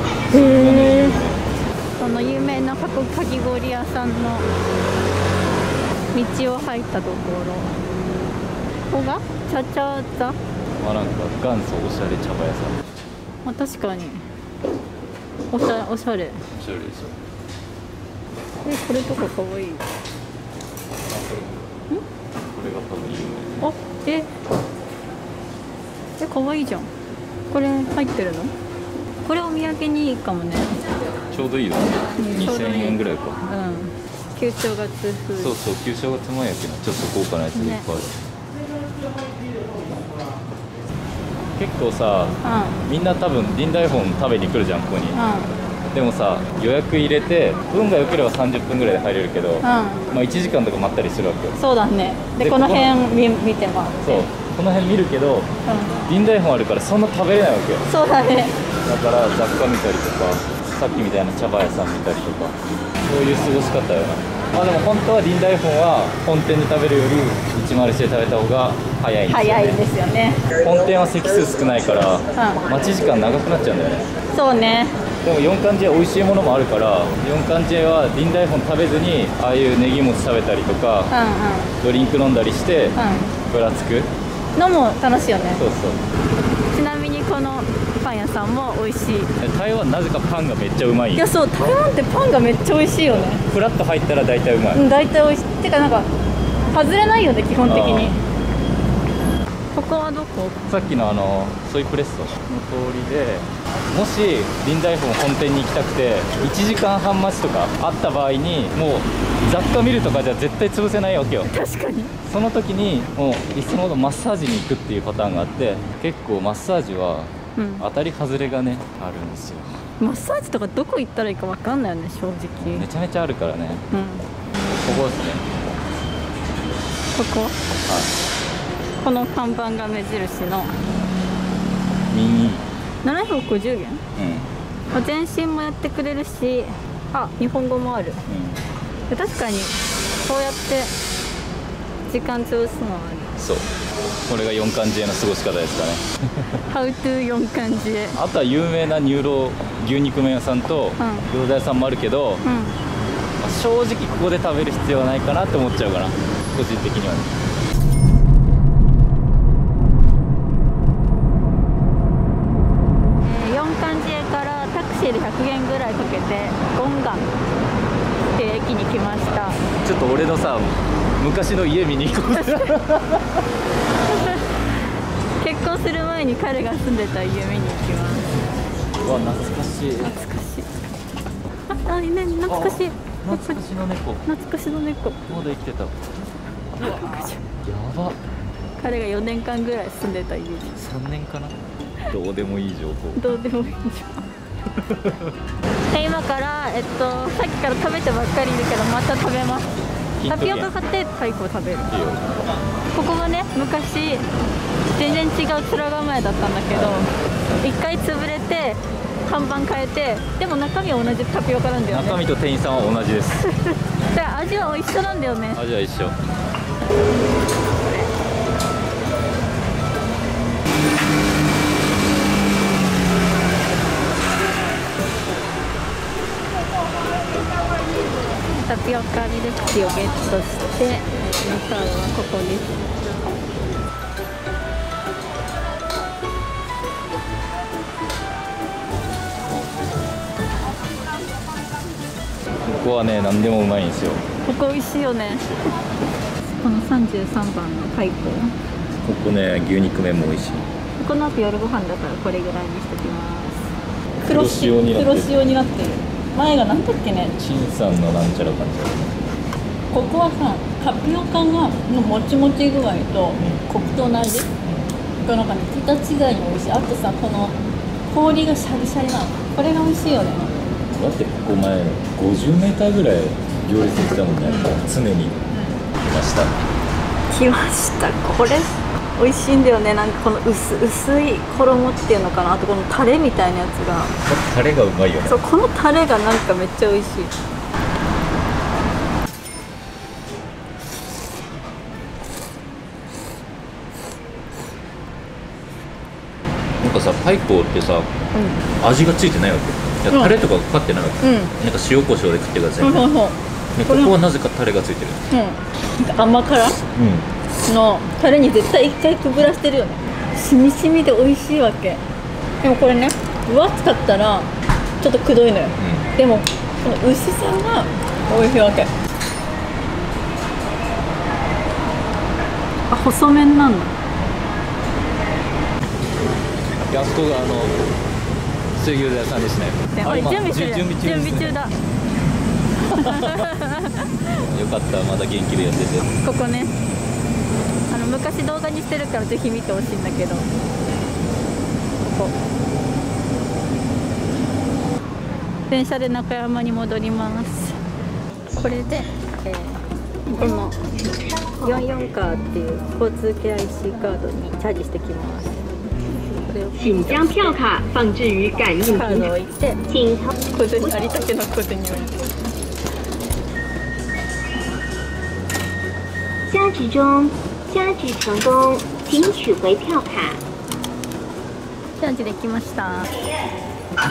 へえその有名な箱かき氷屋さんの道を入ったところ。ここが？チャチャザまあなんか元祖おしゃれ茶葉屋さん。まあ確かに。おしゃおしゃれ。おしゃれでしょ。えこれとかかわいいあえ。えかわいいじゃん。これ入ってるの？これお土産にいいかもね。ちょうどいいよね。うんちょうどいい。2000円ぐらいか。うん。旧正月風。そうそう旧正月前やけどちょっと豪華なやつがいっぱいある、結構さうん。みんな多分臨大本食べに来るじゃんここに。うでもさ予約入れて運が良ければ30分ぐらいで入れるけど、んうん。まあ1時間とか待ったりするわけよ。そうだね。ででこの辺見見ても。らってそう。この辺見るけどうん。臨大本あるからそんな食べれないわけよ。そうだね。だから雑貨見たりとかさっきみたいな茶葉屋さん見たりとかそういう過ごし方よな。まあでも本当は臨大本は本店で食べるより101で食べた方が早いんですよ、ね、早いですよね。本店は席数少ないからうん。待ち時間長くなっちゃうんだよね。そうねでも四冠寺は美味しいものもあるから四冠寺は臨大本食べずにああいうネギ餅食べたりとかうんドリンク飲んだりしてうん。ぶらつく。うんのも楽しいよね。そうそう。ちなみにこのパン屋さんも美味しい。で台湾なぜかパンがめっちゃうまい。いやそう台湾ってパンがめっちゃ美味しいよね。フラッと入ったら大体うまい、うん大体美味しい。てかなんか外れないよね基本的に。ここはどこ？さっきのあのソイプレッソの通りでもし臨大本本店に行きたくて1時間半待ちとかあった場合にもう雑貨見るとかじゃ絶対潰せないわけよ。確かに。その時にもういっそのことマッサージに行くっていうパターンがあって結構マッサージはうん。当たり外れがねあるんですよ。マッサージとかどこ行ったらいいかわかんないよね正直。めちゃめちゃあるからね。うん。ここですね。ここ？はい。この看板が目印の。右750円うん。まあ全身もやってくれるしあ日本語もある。で確かにそうやって時間潰すのはそう。これが4漢字への過ごし方ですかね。How to 4漢字であとは有名な乳老牛肉麺屋さんと餃子屋さんもあるけど、まうん。あ正直ここで食べる必要はないかなって思っちゃうかな。個人的にはねえー4漢字へからタクシーで100元ぐらいかけてゴンガンっていう駅に来ましたちょっと俺のさ昔の家見に行こう。ぜ 結婚する前に彼が住んでた家見に行きます。うわ懐かしい。懐かしい。ああね懐かしい。懐かしの猫。懐かしの猫。まだ生きてた。やば。彼が4年間ぐらい住んでた家。です3年かな。どうでもいい情報。どうでもいいじゃんで今から、えっと、さっきから食べてばっかりいるけどまた食べますタピオカ買ってパイクを食べる。ここがね昔全然違う面構えだったんだけど一回潰れて看板変えてでも中身は同じタピオカなんだよね。中身と店員さんは同じです。だから味は美味しそうなんだよね。味は一緒タピオカミルクティーをゲットして向かうはここですここはね何でもうまいんですよ。ここ美味しいよね。この33番のパイプ。ここね牛肉麺も美味しい。この後夜ご飯だからこれぐらいにしときます。黒塩になってる前が何だっけね？陳さんのなんちゃらかんちゃここはさタピオカがのもちもち具合と黒糖の味。がなんかね桁違いに美味しい。あとさこの氷がシャリシャリなの。これが美味しいよね。らだってここ前50メーターぐらい行列してたもん。ね、常にいました。来ました。これ美味しいんだよね。なんかこの薄薄い衣っていうのかな。あとこのタレみたいなやつが。タレがうまいよね。そうこのタレがなんかめっちゃ美味しい。なんかさパイコーってさう味がついてないわけ？いやうん。タレとかかかってないわけ、んうん。なんか塩コショウで食ってください、そうそうそう。でここはなぜかタレがついてる？うん。甘辛？うんのタレに絶対一回くぐらしてるよね。しみしみで美味しいわけ。でもこれね分厚かったらちょっとくどいのよ。でもこの薄さが美味しいわけ。あ細麺なんだ。あそこがあの水牛屋さんですね。おい今準備してる準備中ね、準備中だ。よかったまだ元気でやってて。ここね昔動画にしてるからぜひ見てほしいんだけど。ここ。電車で中山に戻ります。これで、えーこの44カーっていう交通系 IC カードにチャージしてきます。请将票卡放置于感应カードを置いて请从小銭有りたけの小銭に置い。值中，ャージ成功，请取回票卡。チャージできました